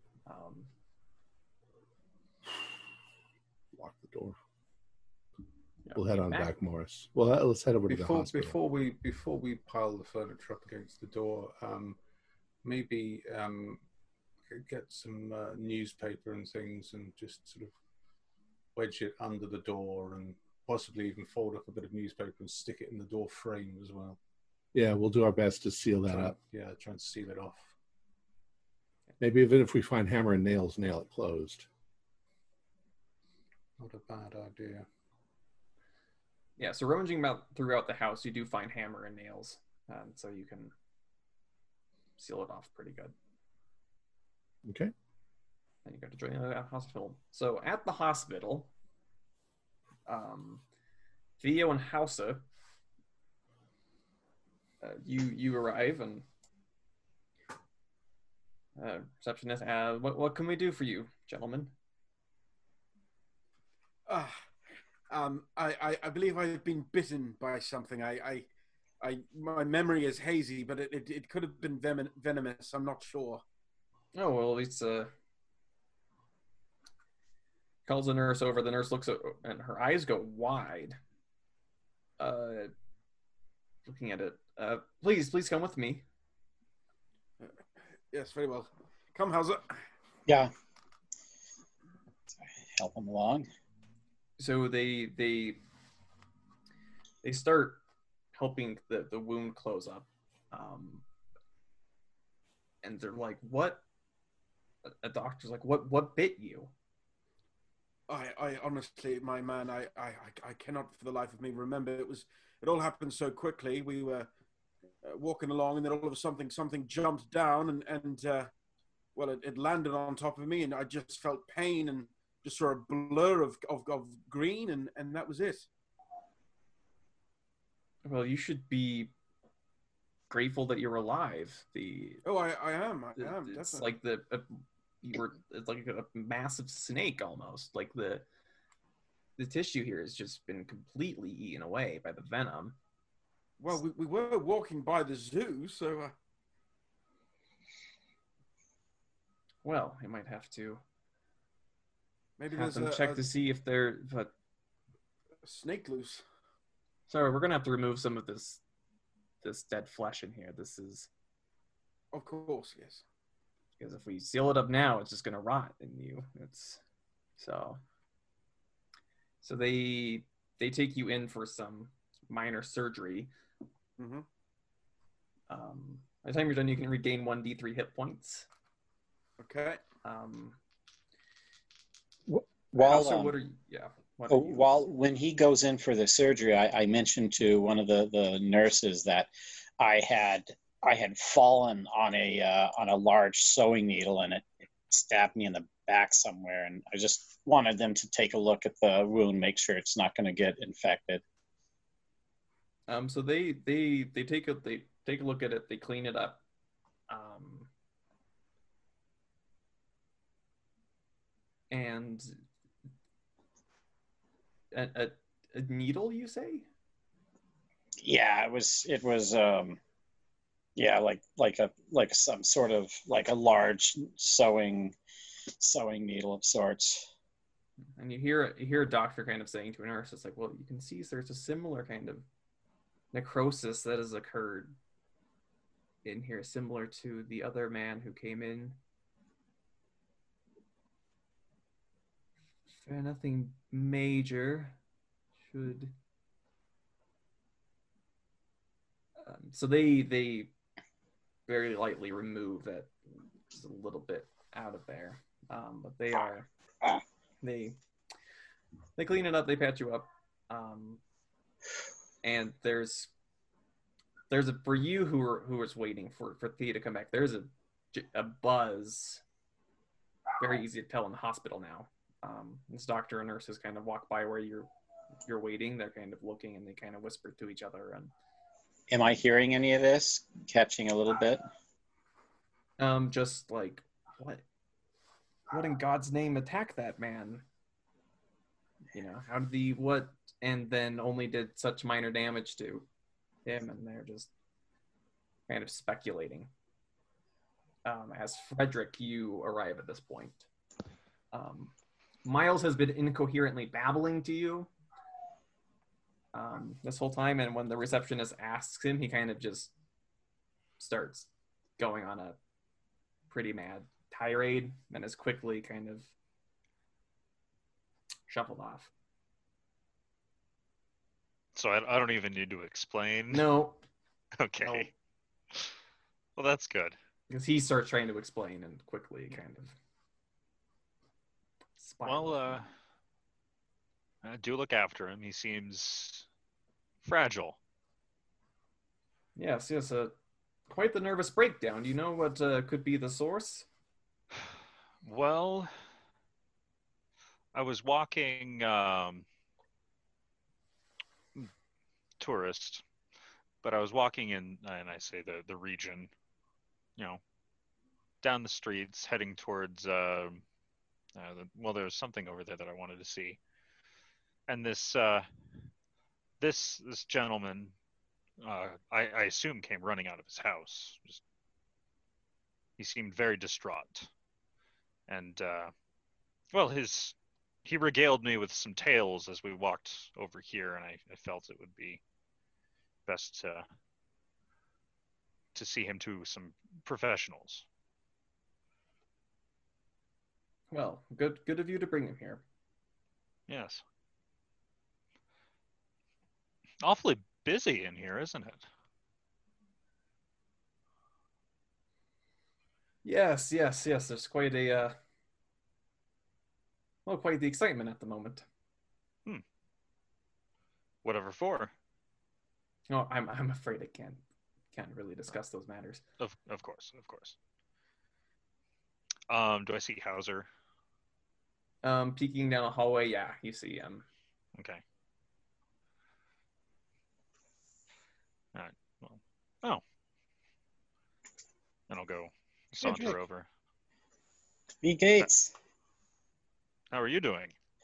Um, lock the door. yeah, We'll head on back. back, Morris. Well, let's head over to the hospital. before we before we pile the furniture up against the door, um, maybe um, get some uh, newspaper and things and just sort of wedge it under the door and possibly even fold up a bit of newspaper and stick it in the door frame as well. Yeah, we'll do our best to seal that Try- up. Yeah, try and seal it off. Maybe even if we find hammer and nails, nail it closed. Not a bad idea. Yeah, so rummaging about throughout the house, you do find hammer and nails, um, so you can seal it off pretty good. Okay. and you got to join the hospital. So at the hospital, um, Theo and Hauser, uh, you you arrive and uh, receptionist, uh, what what can we do for you, gentlemen? Ah, um, I, I, I believe I've been bitten by something. I, I, I my memory is hazy, but it, it, it could have been venom, venomous. I'm not sure. Oh well, it's uh. Calls the nurse over. The nurse looks at, and her eyes go wide. Uh, looking at it. Uh, please, please come with me. Yes, very well. Come, Hauser. Yeah. Help him along. so they they they start helping the the wound close up um and they're like what a- doctor's like what what bit you I, I honestly, my man, I, I, I- cannot for the life of me remember. It was, it all happened so quickly. We were uh, walking along, and then all of a sudden, something jumped down, and and uh, well, it, it landed on top of me, and I just felt pain and just saw a blur of of, of green, and and that was it. well you should be grateful that you're alive the Oh, I, I am, I am it's definitely. like the uh, you were it's like a massive snake almost like the the tissue here has just been completely eaten away by the venom Well, we, we were walking by the zoo, so uh, well i might have to maybe have them a, check a, to see if they're but a snake loose. Sorry, we're gonna have to remove some of this this dead flesh in here. This is Of course, yes. Because if we seal it up now, it's just gonna rot in you. It's so. So they they take you in for some minor surgery. hmm Um, by the time you're done, you can regain one d3 hit points. Okay. Um, While also, um, what are you? Yeah. What Oh, are you- while when he goes in for the surgery, I, I mentioned to one of the, the nurses that I had I had fallen on a uh, on a large sewing needle and it stabbed me in the back somewhere, and I just wanted them to take a look at the wound, make sure it's not going to get infected. Um, so they they they take a they take a look at it. They clean it up. Um, and a, a, a needle, you say? Yeah, it was it was um, yeah like like a like some sort of like a large sewing sewing needle of sorts. And you hear you hear a doctor kind of saying to a nurse, "It's like, well, you can see there's a similar kind of necrosis that has occurred in here, similar to the other man who came in. Fair, nothing major. Should um, so they they very lightly remove that just a little bit out of there, um, but they are they they clean it up, they patch you up, um, and there's there's a for you who are who is waiting for for Thea to come back. There's a a buzz, very easy to tell in the hospital now. Um, this doctor and nurses kind of walk by where you're you're waiting. They're kind of looking and they kind of whisper to each other and Am I hearing any of this? Catching a little bit. um just like what what in God's name attacked that man? You know, how did the what and then only did such minor damage to him and they're just kind of speculating. Um, as Frederick, you arrive at this point. Um, Miles has been incoherently babbling to you um, this whole time, and when the receptionist asks him, he kind of just starts going on a pretty mad tirade and is quickly kind of shuffled off. So I, I don't even need to explain. No, Okay. Well, that's good. because he starts trying to explain and quickly kind of. Well, uh, do look after him. He seems fragile. yes, yes, uh, quite the nervous breakdown. Do you know what uh, could be the source? Well, I was walking um, tourist, but I was walking in, and I say the the region, you know, down the streets, heading towards. Uh, uh, the, well, there was something over there that I wanted to see, and this uh, this this gentleman, uh, I, I assume, came running out of his house. Just, he seemed very distraught and uh, well, his he regaled me with some tales as we walked over here, and I, I felt it would be best to to see him to some professionals. Well, good, good of you to bring him here. Yes, awfully busy in here, isn't it? Yes, yes, yes. There's quite a, uh, well, quite the excitement at the moment. Hmm. Whatever for. No, I'm, I'm afraid I can't, can't really discuss those matters. Of of course, of course. Um, do I see Hauser? Um, peeking down a hallway, yeah, you see him. Okay. All right. Well, oh. And I'll go saunter Nick. over. B Gates. How are you doing?